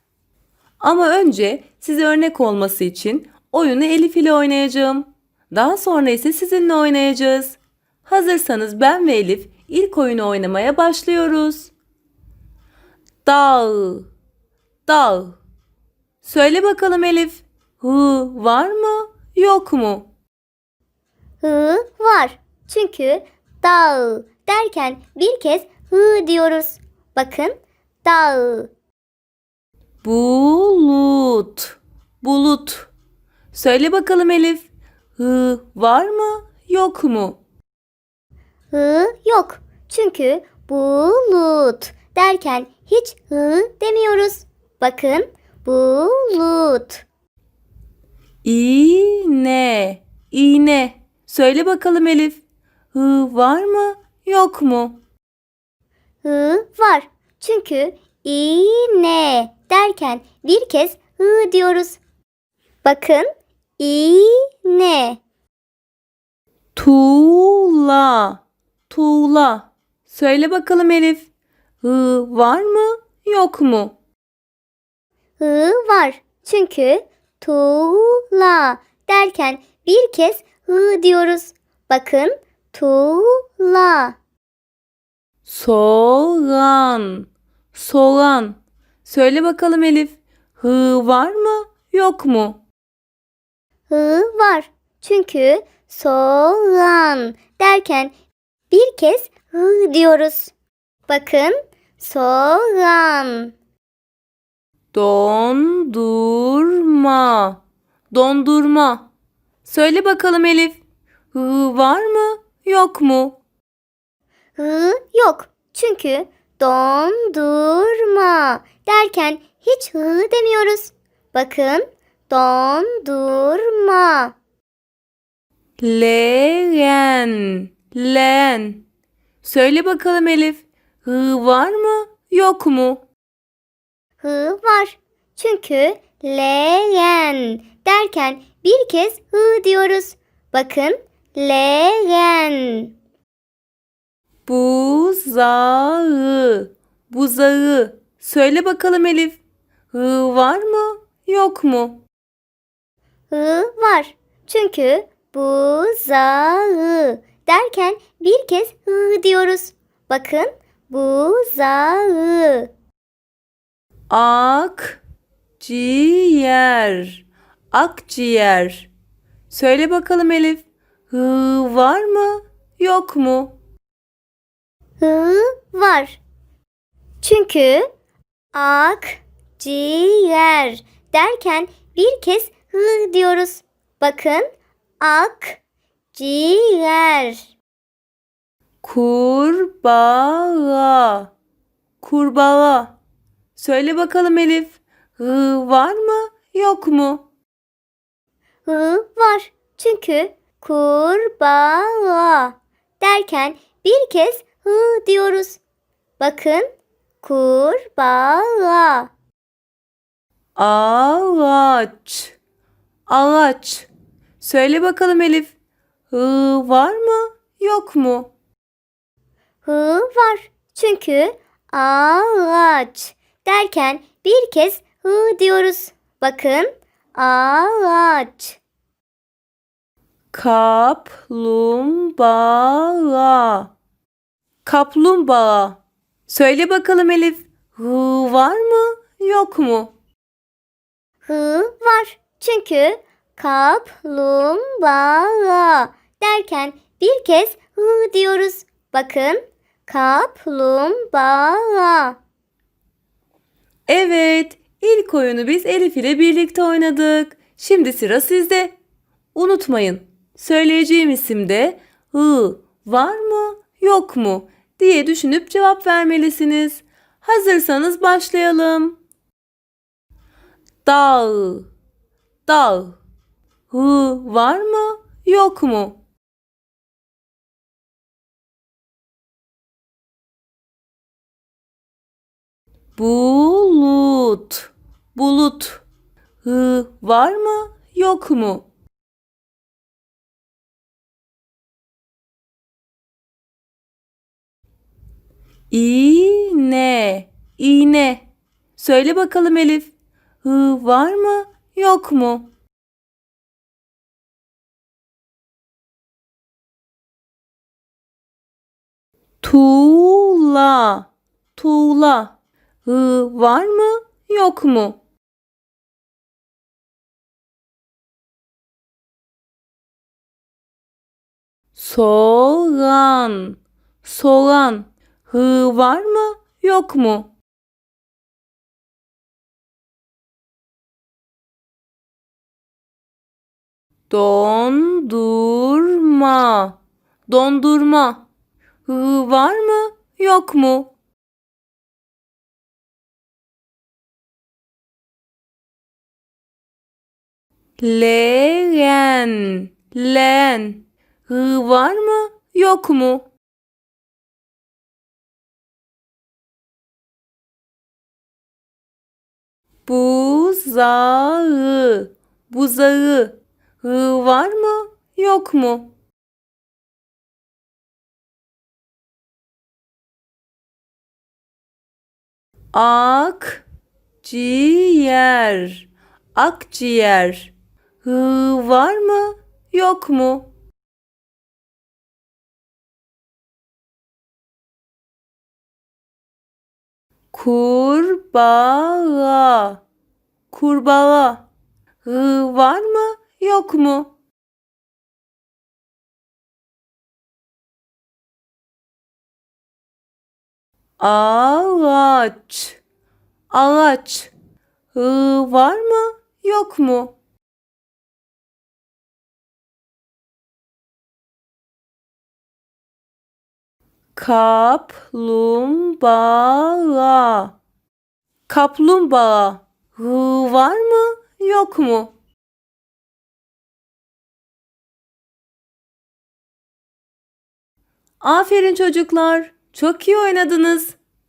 Ama önce size örnek olması için oyunu Elif ile oynayacağım. Daha sonra ise sizinle oynayacağız. Hazırsanız ben ve Elif ilk oyunu oynamaya başlıyoruz. Dağ, dağ. Söyle bakalım Elif. Hı var mı yok mu? Hı var. Çünkü dağ derken bir kez hı diyoruz. Bakın dağ. Bulut, bulut. Söyle bakalım Elif. Hı var mı yok mu? Hı yok. Çünkü bulut derken hiç hı demiyoruz. Bakın bulut. İğne, iğne. Söyle bakalım Elif. Hı var mı yok mu? Hı var. Çünkü iğne derken bir kez hı diyoruz. Bakın iğne. Tuğla, tuğla. Söyle bakalım Elif. Hı var mı yok mu? Hı var. Çünkü tuğla derken bir kez hı diyoruz. Bakın tuğla. Soğan, soğan. Söyle bakalım Elif. Hı var mı yok mu? Hı var. Çünkü soğan derken bir kez hı diyoruz. Bakın soğan. Dondurma, dondurma. Söyle bakalım Elif. Hı var mı yok mu? Hı yok. Çünkü dondurma derken hiç hı demiyoruz. Bakın dondurma. Leğen, leğen. Söyle bakalım Elif. Hı var mı yok mu? Hı var. Çünkü leğen derken bir kez hı diyoruz. Bakın leğen. Buzağı, buzağı. Söyle bakalım Elif. Hı var mı yok mu? Hı var. Çünkü buzağı derken bir kez hı diyoruz. Bakın buzağı. Akciğer, akciğer. Söyle bakalım Elif. Hı var mı yok mu? Hı var. Çünkü ak ciğer derken bir kez hı diyoruz. Bakın ak ciğer. Kurbağa, kurbağa. Söyle bakalım Elif. Hı var mı yok mu? Hı var. Çünkü kurbağa derken bir kez hı diyoruz. Bakın kurbağa. Ağaç, ağaç. Söyle bakalım Elif. Hı var mı yok mu? Hı var. Çünkü ağaç derken bir kez hı diyoruz. Bakın ağaç. Kaplumbağa. Kaplumbağa. Söyle bakalım Elif. Hı var mı yok mu? Hı var. Çünkü kaplumbağa derken bir kez hı diyoruz. Bakın kaplumbağa. Evet, ilk oyunu biz Elif ile birlikte oynadık. Şimdi sıra sizde. Unutmayın, söyleyeceğim isimde hı var mı yok mu diye düşünüp cevap vermelisiniz. Hazırsanız başlayalım. Dağ, dağ. Hı var mı yok mu? Bulut, bulut. Hı var mı yok mu? İğne, iğne. Söyle bakalım Elif. Hı var mı yok mu? Tuğla, tuğla. Hı var mı yok mu? Soğan, soğan. Hı var mı yok mu? Dondurma, dondurma. Hı var mı yok mu? Leğen, leğen. Hı var mı yok mu? Buzağı, buzağı. Hı var mı yok mu? Akciğer, akciğer. Hı var mı yok mu? Kurbağa, kurbağa. Hı var mı yok mu? Ağaç, ağaç. Hı var mı yok mu? Kaplumbağa, kaplumbağa. Hı var mı yok mu? Aferin çocuklar. Çok iyi oynadınız.